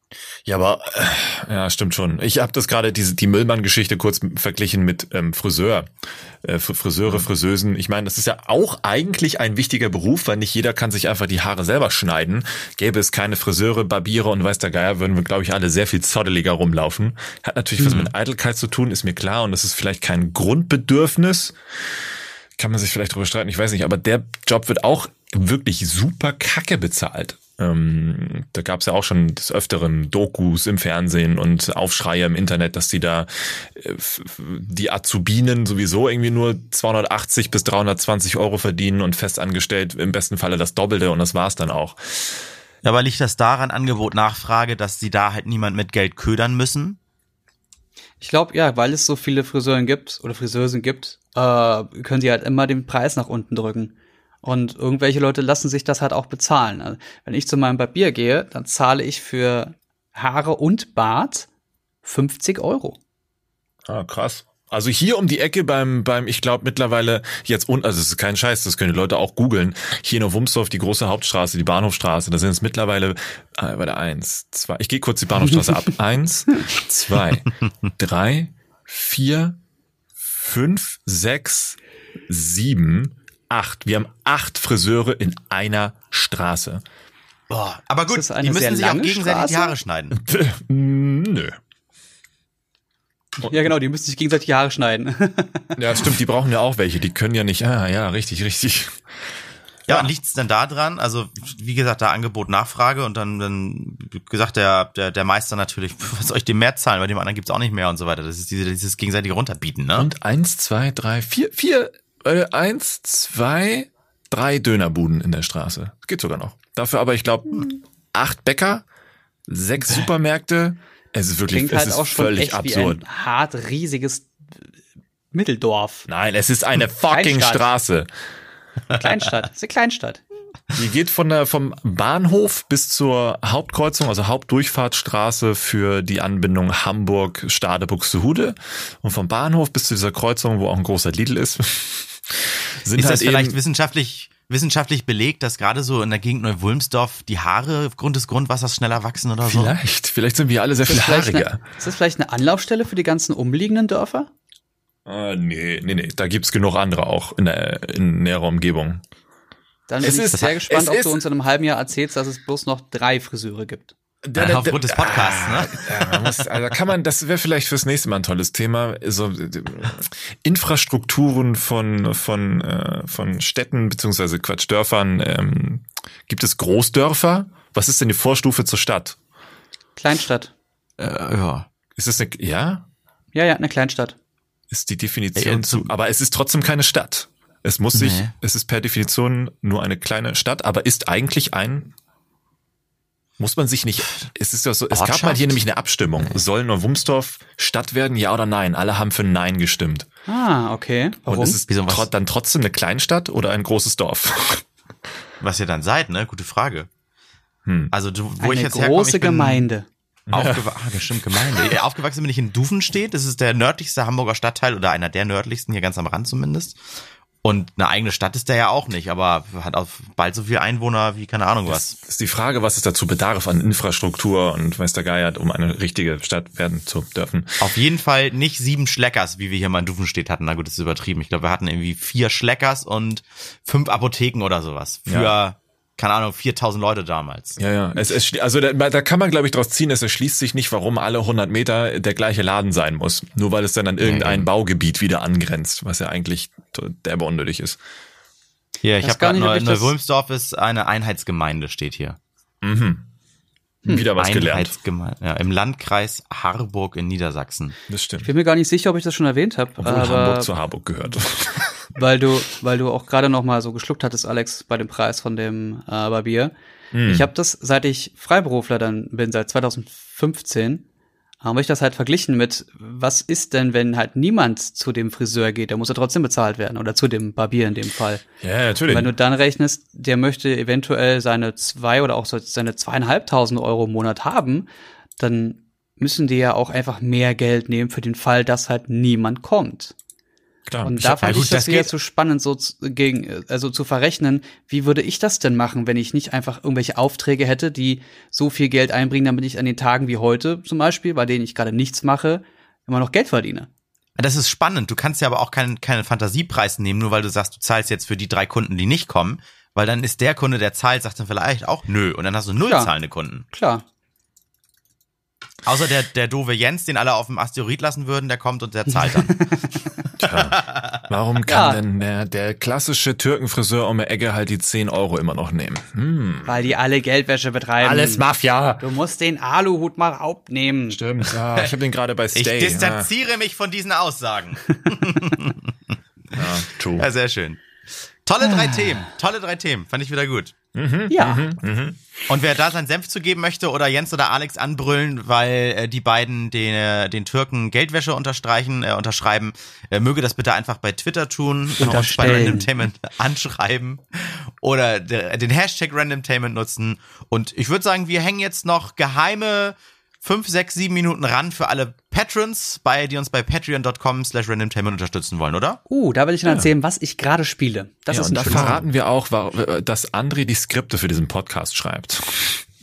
Ja, aber äh, ja, stimmt schon. Ich habe das gerade diese die Müllmann-Geschichte kurz verglichen mit ähm, Friseur, äh, Fr- Friseure, Friseusen. Ich meine, das ist ja auch eigentlich ein wichtiger Beruf, weil nicht jeder kann sich einfach die Haare selber schneiden. Gäbe es keine Friseure, Barbiere und weiß der Geier, würden wir glaube ich alle sehr viel zotteliger rumlaufen. Hat natürlich was mit Eitelkeit zu tun, ist mir klar, und das ist vielleicht kein Grundbedürfnis. Kann man sich vielleicht drüber streiten, ich weiß nicht, aber der Job wird auch wirklich super kacke bezahlt. Ähm, da gab es ja auch schon des Öfteren Dokus im Fernsehen und Aufschreie im Internet, dass die da äh, die Azubinen sowieso irgendwie nur 280 bis 320 Euro verdienen und festangestellt im besten Falle das Doppelte und das war's dann auch. Ja, aber liegt das daran, Angebot, Nachfrage, dass sie da halt niemand mit Geld ködern müssen? Ich glaube, ja, weil es so viele Friseuren gibt oder Friseusen gibt, äh, können sie halt immer den Preis nach unten drücken. Und irgendwelche Leute lassen sich das halt auch bezahlen. Also, wenn ich zu meinem Barbier gehe, dann zahle ich für Haare und Bart 50 Euro. Ah, krass. Also hier um die Ecke beim, beim, ich glaube mittlerweile jetzt und also es ist kein Scheiß, das können die Leute auch googeln. Hier in Wumsdorf, die große Hauptstraße, die Bahnhofstraße, da sind es mittlerweile, äh, warte, eins, zwei, ich gehe kurz die Bahnhofstraße ab. Eins, zwei, drei, vier, fünf, sechs, sieben, acht. Wir haben acht Friseure in einer Straße. Boah, aber gut, die müssen sich auch gegenseitig die Straße? Haare schneiden. Nö. Ja, genau, die müssen sich gegenseitig die Haare schneiden. Ja, stimmt, die brauchen ja auch welche. Die können ja nicht, ah ja, richtig, richtig. Ja, Ja. und liegt's denn da dran? Also, wie gesagt, da Angebot, Nachfrage und dann, dann wie gesagt der, der, der Meister natürlich, was soll ich dem mehr zahlen? Bei dem anderen gibt's auch nicht mehr und so weiter. Das ist diese, dieses gegenseitige Runterbieten, ne? Und eins, zwei, drei, vier, vier, äh, eins, zwei, drei Dönerbuden in der Straße. Geht sogar noch. Dafür aber, ich glaube, acht Bäcker, sechs Supermärkte. Es ist wirklich, Klingt es halt ist auch schon völlig echt absurd. wie ein hart riesiges Mitteldorf. Nein, es ist eine fucking Kleinstadt. Straße. Kleinstadt. Das ist eine Kleinstadt. Die geht von der, vom Bahnhof bis zur Hauptkreuzung, also Hauptdurchfahrtsstraße für die Anbindung Hamburg, Stade, Buxtehude. Und vom Bahnhof bis zu dieser Kreuzung, wo auch ein großer Lidl ist, sind Ist halt das vielleicht wissenschaftlich, wissenschaftlich belegt, dass gerade so in der Gegend Neu-Wulmsdorf die Haare aufgrund des Grundwassers schneller wachsen oder so? vielleicht, vielleicht sind wir alle sehr viel Ist das, vielleicht haariger. eine, ist das vielleicht eine Anlaufstelle für die ganzen umliegenden Dörfer? Ah, nee, nee, nee, da gibt's genug andere auch in der in näherer Umgebung. Dann bin Es ich ist- sehr gespannt, es ob du uns in einem halben Jahr erzählst, dass es bloß noch drei Friseure gibt. Ja, aufgrund des Podcasts, ne? Ja, man muss, also kann man, das wäre vielleicht fürs nächste Mal ein tolles Thema. So äh, Infrastrukturen von von äh, von Städten beziehungsweise Quatsch Dörfern. Ähm, gibt es Großdörfer? Was ist denn die Vorstufe zur Stadt? Kleinstadt. Äh, ja. Ist es eine, ja? Ja, ja, eine Kleinstadt. Ist die Definition Ey, zu, aber es ist trotzdem keine Stadt. Es muss sich, Nee. es ist per Definition nur eine kleine Stadt, aber ist eigentlich ein, muss man sich nicht, es ist ja so, es gab mal hier nämlich eine Abstimmung. Soll Neuwumsdorf Stadt werden, ja oder nein? Alle haben für Nein gestimmt. Ah, okay. Warum? Und ist es Wieso, was? tro dann trotzdem eine Kleinstadt oder ein großes Dorf? Was ihr dann seid, ne? Gute Frage. Hm. Also, du, wo eine ich jetzt herkomme, große ich bin Gemeinde. Aufgewa ah, das stimmt, Gemeinde. Aufgewachsen bin ich in Dufenstedt. Das ist der nördlichste Hamburger Stadtteil oder einer der nördlichsten, hier ganz am Rand zumindest. Und eine eigene Stadt ist der ja auch nicht, aber hat auch bald so viele Einwohner wie keine Ahnung was. Ist die Frage, was es dazu bedarf an Infrastruktur und weiß der Geier, um eine richtige Stadt werden zu dürfen. Auf jeden Fall nicht sieben Schleckers, wie wir hier mal in Dufenstedt hatten. Na gut, das ist übertrieben. Ich glaube, wir hatten irgendwie vier Schleckers und fünf Apotheken oder sowas. Für, Ja. Keine Ahnung, 4000 Leute damals. Ja, ja. Es, es, also da, da kann man, glaube ich, draus ziehen, es erschließt sich nicht, warum alle 100 Meter der gleiche Laden sein muss. Nur weil es dann an irgendein eben. Baugebiet wieder angrenzt, was ja eigentlich derbe unnötig ist. Hier, ich habe gar gerade Neu ich Neuwulmsdorf ist eine Einheitsgemeinde, steht hier. Mhm. Wieder was gelernt. Einheitsgemeinde. Ja, Im Landkreis Harburg in Niedersachsen. Das Ich stimmt. bin mir gar nicht sicher, ob ich das schon erwähnt habe, Obwohl aber Hamburg zu Harburg gehört. weil du, weil du auch gerade noch mal so geschluckt hattest, Alex, bei dem Preis von dem äh, Barbier. Hm. Ich habe das, seit ich Freiberufler dann bin, seit 2015, habe ich das halt verglichen mit, was ist denn, wenn halt niemand zu dem Friseur geht, der muss ja trotzdem bezahlt werden oder zu dem Barbier in dem Fall. ja, natürlich. Wenn du dann rechnest, der möchte eventuell seine zwei oder auch seine zweieinhalbtausend Euro im Monat haben, dann müssen die ja auch einfach mehr Geld nehmen für den Fall, dass halt niemand kommt. Klar. Und da fand ja gut, ich das das wieder zu spannend, so zu, gegen, also zu verrechnen, wie würde ich das denn machen, wenn ich nicht einfach irgendwelche Aufträge hätte, die so viel Geld einbringen, damit ich an den Tagen wie heute zum Beispiel, bei denen ich gerade nichts mache, immer noch Geld verdiene. Das ist spannend. Du kannst ja aber auch keinen keinen Fantasiepreis nehmen, nur weil du sagst, du zahlst jetzt für die drei Kunden, die nicht kommen. Weil dann ist der Kunde, der zahlt, sagt dann vielleicht auch nö. Und dann hast du null Klar. zahlende Kunden. Klar. Außer der, der doofe Jens, den alle auf dem Asteroid lassen würden, der kommt und der zahlt dann. Petra. Warum kann Ja. denn der, der klassische Türkenfriseur um die Ecke halt die 10 Euro immer noch nehmen? Hm. Weil die alle Geldwäsche betreiben. Mafia. Du musst den Aluhut mal abnehmen. Stimmt, ja. Ich habe den gerade bei Ich Stay. distanziere mich von diesen Aussagen. Ja, ja, true. Ja, sehr schön. Tolle drei Themen, tolle drei Themen, fand ich wieder gut. Ja. Und wer da seinen Senf zu geben möchte oder Jens oder Alex anbrüllen, weil äh, die beiden den, äh, den Türken Geldwäsche unterstreichen, äh, unterschreiben, äh, möge das bitte einfach bei Twitter tun, uns bei. Randomtainment anschreiben oder de, den Hashtag Randomtainment nutzen. Und ich würde sagen, wir hängen jetzt noch geheime fünf, sechs, sieben Minuten ran für alle Patrons, bei, die uns bei patreon.com slash randomtainment unterstützen wollen, oder? Uh, da will ich dann erzählen, was ich gerade spiele. Das ja, ist und ein da verraten wir auch, wa- dass André die Skripte für diesen Podcast schreibt.